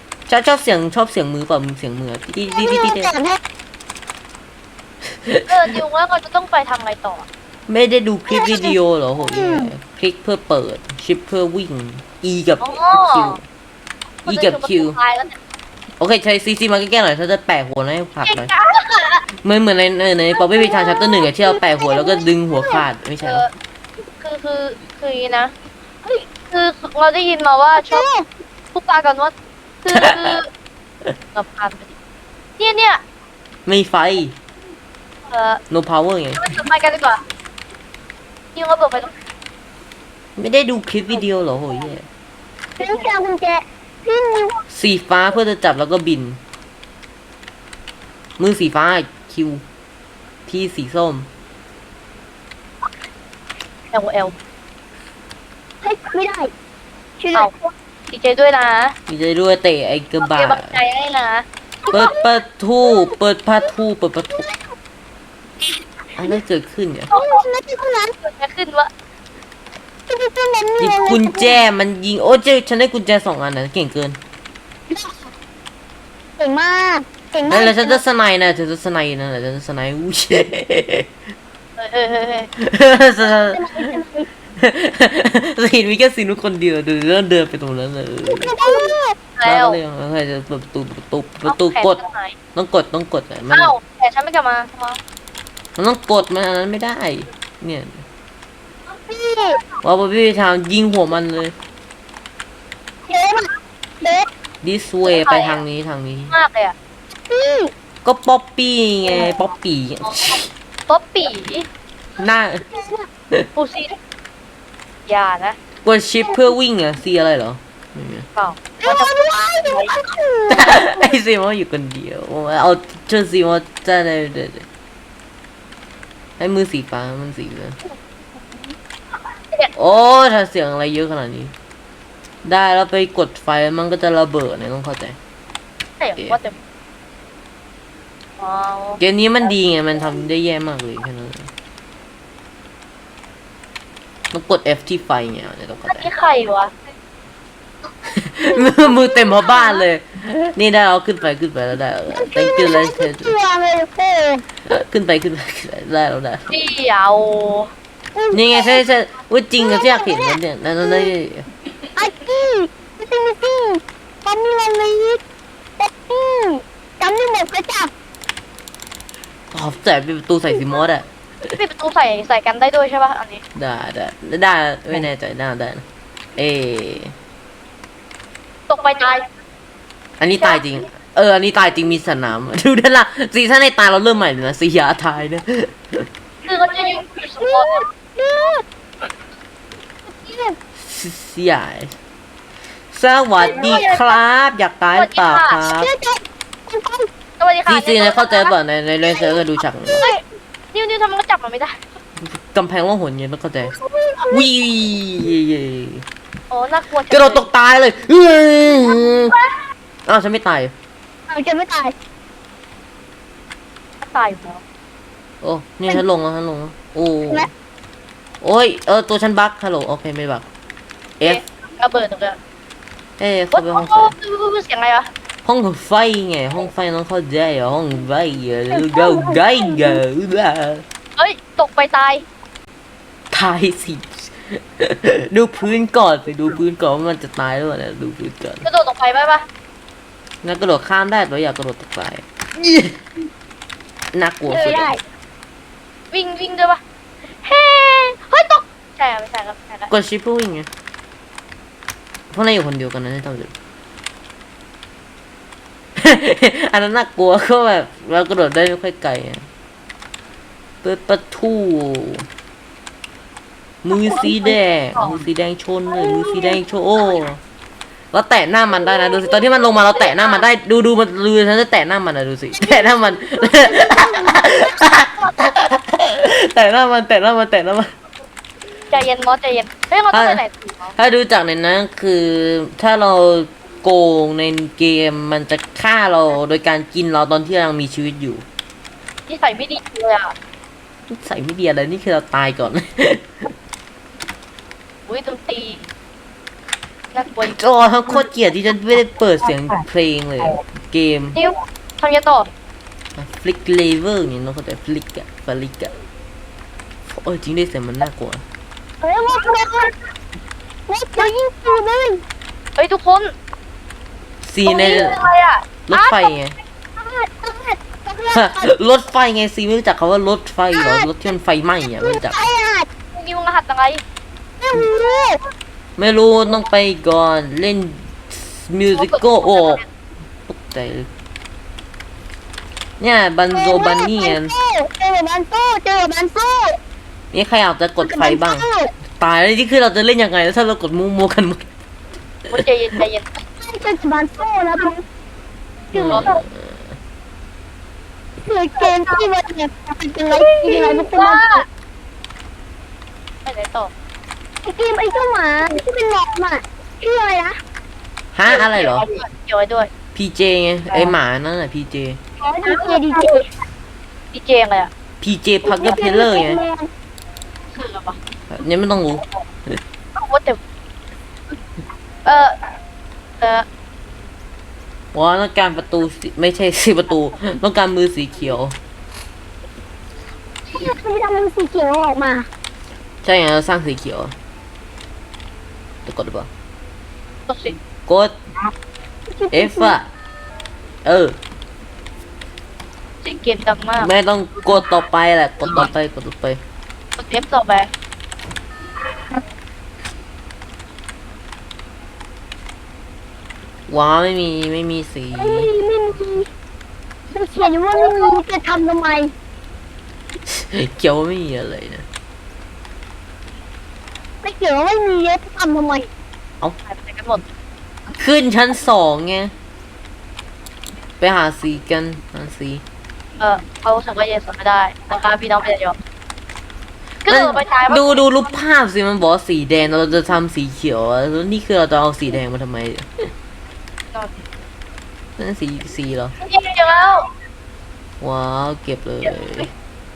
ชอบชอบเสียงชอบเสียงมือเปล่ามึงเสียงมือที่ที่ที่ที่ที่เออดิวว่าเราจะต้องไปทำอะไรต่อไม่ได้ดูคลิปวิดีโอเหรอโหยคลิกเพื่อเปิดชิปเพื่อวิ่ง E กับอ๋อ Q E กับ Q ตายแล้วเนี่ย โอเคใช้ซีซีมาใกล้ๆหน่อยถ้าจะแปะหัวให้ผักเก่งหน่อยจังเหมือนเหมือนในในในป๊อปปี้พิธาชัปเตอร์หนึ่งอะที่เราแปะหัวแล้วก็ดึงหัวขาดไม่เอใช่เหรออคือคือคืออย่างนี้นะเฮ้ยคือเราได้ยินมาว่าชอบพูดตากันว่าคือคือกับพันไปดิเนี่ยเนี่ยไม่ไฟ เออ no power ไงเราไปกันดีกว่ายิงระเบิดไปตรงไม่ได้ดูคลิปวิดีโอเหรอโหยแย่พี่ลูกแก้วกุญแจพี่นิว สีฟ้าเพื่อจะจับแล้วก็บิน มือสีฟ้าคิวพี่สีส้มเอลเอลเฮ้ยไม่ได้ช่วยหน่เอาอยดีใจด้วยนะมีใจด้วยเตะไอ้กระบะเก็บบักใจให้นะเปิดประตูเปิดประตูเปิดประตูอะไรเกิดขึ้นเนี่ยโอ้ยไม่ใช่คนนั้นเกิดอะไรขึ้นวะไม่ใช่คนนั้น หยิบกุญแจมันยิงโอ้เจ๊ฉันได้กุญแจสองอันนะเก่งเกินเก่งมากเก่งมานั่กนแหละฉันจะสไนด์นะฉันจะสไนด์นั่นแหละฉันจะสไนด์อู้เช่เฮ้ยเฮ้ยเฮ้ยเฮ้ยสหินมีแค่สินุคนเดียวเดินเดินไปตรงนั้นเลยแล้วเลยใครจะเปิดประตูประตูประตูกดเอาแขนฉันหายต้องกดต้องกดอะมันอ้าวแต่ฉันไม่กลับมาทำไมมันต้องกดมันอันนั้นไม่ได้ เนี่ย พี่ว่าพี่ทางยิงหัวมันเลยเด็กเด็ก this way ไปทางนี้ทางนี้ มากเลยอะพี่ก็ป๊อปปี้ไงป๊อปปี้ป๊อปปี้หน้าปูซีอย่านะกดชิปเพื่อวิ่งอะซีอะไรเหรอเปล่าเดี๋ยวด้วยเดี๋ยวไอซีมอนอยู่คนเดียวเอาเชิญซีมอนจะได้เด็ดให้มือสีฟ้ามันสีเลย โอ้ถ้าเสียงอะไรเยอะขนาดนี้ ได้แล้วไปกดไฟมันก็จะระเบิดเนี่ยต้องเข้าใจใช่ว่าแต่ว้าวเกมนี้มันดีไงมันทำได้แย่มากเลยแค่นั้นเลยต้องกด F ที่ไฟเนี่ยเนี่ยต้องเข้าอันใจนี้ใครวะมือมือเต็มพอบ้านเลย นี่ได้เอาขึ้นไปขึ้นไปแล้วได้แล้ว thank you เลยตัวเลยเพ่ขึ้นไปขึ้นไปขึ้นไปได้แล้วได้เดียว นี่ไงใช่ใช่ว่าจริงกับที่อยากเห็นนั่นเนี่ยนั่นนั่นนั่นอ้กี้ไม่ใช่ไม่ใช่ตอนนี้เราเลยแต่พี่จำได้หมดก็จับขอบแต่เป็นประตูใส่สีมอสอะปิดประตูใส่ใส่กันได้ด้วยใช่ป่ะอันนี้ได้ได้ได้ไม่แน่ใจได้ได้นะเออตกไปตาย อันนี้ตายจริง เออ อันนี้ตายจริงมีสนาม ดูด้านล่างซีซั่นในตายเราเริ่มใหม่เลยนะสียาตายนะคือเขาจะอยู่อยู่สปอร์ ดเสียสวัสดีครับ อยากตายหรือเปล่าครับสวัสดีค่ะซีซีนะเข้าใจเปล่าในในเรื่องเซิร์ก็ดูฉากเฮ้นิวนิวทำไมก็จับมันไม่ได้กำแพงล่องหนเงี้ยต้องเข้าใจวีโอ้น่ากลัวจังกระโดดตกตายเลยอ้าวฉันไม่ตายเอาจะไม่ตายตายอยู่แล้วโอ้นี่ฉันลงแล้วฉันลงแล้วโอ้ โอ้ยเออตัวฉันบั๊กฮัลโหลโอเคไม่บั๊ก F ระเบิดตรงนี้เอ้ยโอ้เข้าไปห้องไฟโหเสียงอะไรวะห้องไฟไงห้องไฟน้องเข้าใจเหรอห้องไฟเออเกาไกเกาเฮ้ยตกไปตายตายสิดูพื้นก่อนไปดูพื้นก่อนว่ามันจะตายหรือเปล่าเนี่ยดูพื้นก่อนกระโดดตกไปไหมปะงั้นกระโดดข้ามได้แต่ว่าอย่ากระโดดตกไปยี่น่ากลัวเอสุอดได้วิ่งวิ่งด้วยปะเฮ้ กใช่ไม่ใช่ครับไม่ใช่ครับกดชิปเพื่อวิ่งไงเพราะนายอยู่คนเดียวกันนะที่ทำอยู่ อันนั้นน่ากลัวก็แบบเรากระโดดได้ไม่ค่อยไกลอะเปิดประตูมือสีแดงมือสีแดงชนเลยมือสีแดงโชนโอ้เราแตะหน้ามันได้นะดูสิตอนที่มันลงมาเราแตะหน้ามันได้ดูดูมันดูฉันจะแตะหน้ามันนะดูสิแตะหน้ามัน แตะหน้ามันแตะหน้ามันแตะหน้ามัน ใจเย็นมอสใจเย็นเฮ้ยเราต้องไปไหนต่อถ้าดูจากในนั้นคือถ้าเราโกงในเกมมันจะฆ่าเราโดยการกินเราตอนที่เรายังมีชีวิตอยู่ที่ใส่ไม่ดีเลยอะใส่ไม่ดีอะไรนี่คือเราตายก่อน อุ้ยดนตรีน่ากลัวอยู่ก็ทั้งโคตรเกลียดที่จะไม่ได้เปิดเสียงเพลงเลย เกมนิวทำยังต่อฟลิกเลเวอร์อย่างนี้เนาะเขาแต่ฟลิกอะฟลิกอะเออจริงด้วยเสียงมันน่ากลัว เฮ้ยว่าเราว่าเรายิงอยู่เลยเฮ้ยทุกคนซีตรงในนี้คืออะไรอะรถไฟไงฮะรถไฟไงซีไม่รู้จักคำว่ารถไฟเหรอรถที่มันไฟไหม้อะไม่รู้จักไอ้อาดนิวรหัสอะไรไม่รู้ไม่รู้ต้องไปก่อนเล่นมิวสิคโอ้ตกใจเลยเนี่ยบันโซบันนี่อะเจอบันโซ่เจอบันโซ่ นี่ใครอาจจะกดไฟบ้าง ตายแล้วที่คือเราจะเล่นยังไงแล้วถ้าเรากดมูมูกันหมดโอ้ยใจเย็นใจเย็นเจอบันโซ่แล้วมันคือรถคือเกมที่มันเนี่ยเป็นไรเป็นไรมันเป็นว่าอะไรไปไหนต่อไอเกมไอ้เจ้าหมาที่เป็นหนอนอะชื่ออะไรนะฮะอะไรเหรอเกี่ยวไว้ด้วย PJ ไงไอหมานั่นน่ะ PJ อ๋อดีเจดีเจดีเจอะไรอะ PJ Parker Peller ไง คืออะไรวะเนี่ยไม่ต้องรู้ว่าแต่เออเออว่าต้องการประตูสีไม่ใช่สีประตู ต้องการมือสีเขียวคือทำมันสีเขียวออกมา ใช่ไงเราสร้างสีเขียวจะกดหรือเปล่าตัวสิกด F อะเออเสียงเกมดังมาก ไม่ต้องกดต่อไปแหละ กดต่อไป กดต่อไปกด เทปต่อไปว้าวไม่มีไม่มีสีไม่มีไม่มีมันเขียนอยู่ว่าไม่มีจะทำทำไมเขียวไม่มีอะไรนะไม่เขียนว่าไม่มีจะทำทำไมหายไปไหนกันหมดขึ้นชั้นสองไงไปหาสีกันหาสีเออเขาสังเกตเย็นสนไม่ได้นะคะพี่น้องประชาชนก็คือไปใช้ดูดูรูปภาพสิมันบอกว่าสีแดงเราจะทำสีเขียวอะแล้วนี่คือเราจะเอาสีแดงมาทำไมนั่นสีสีเหรอเย็นจังแล้วว้าวเก็บเลย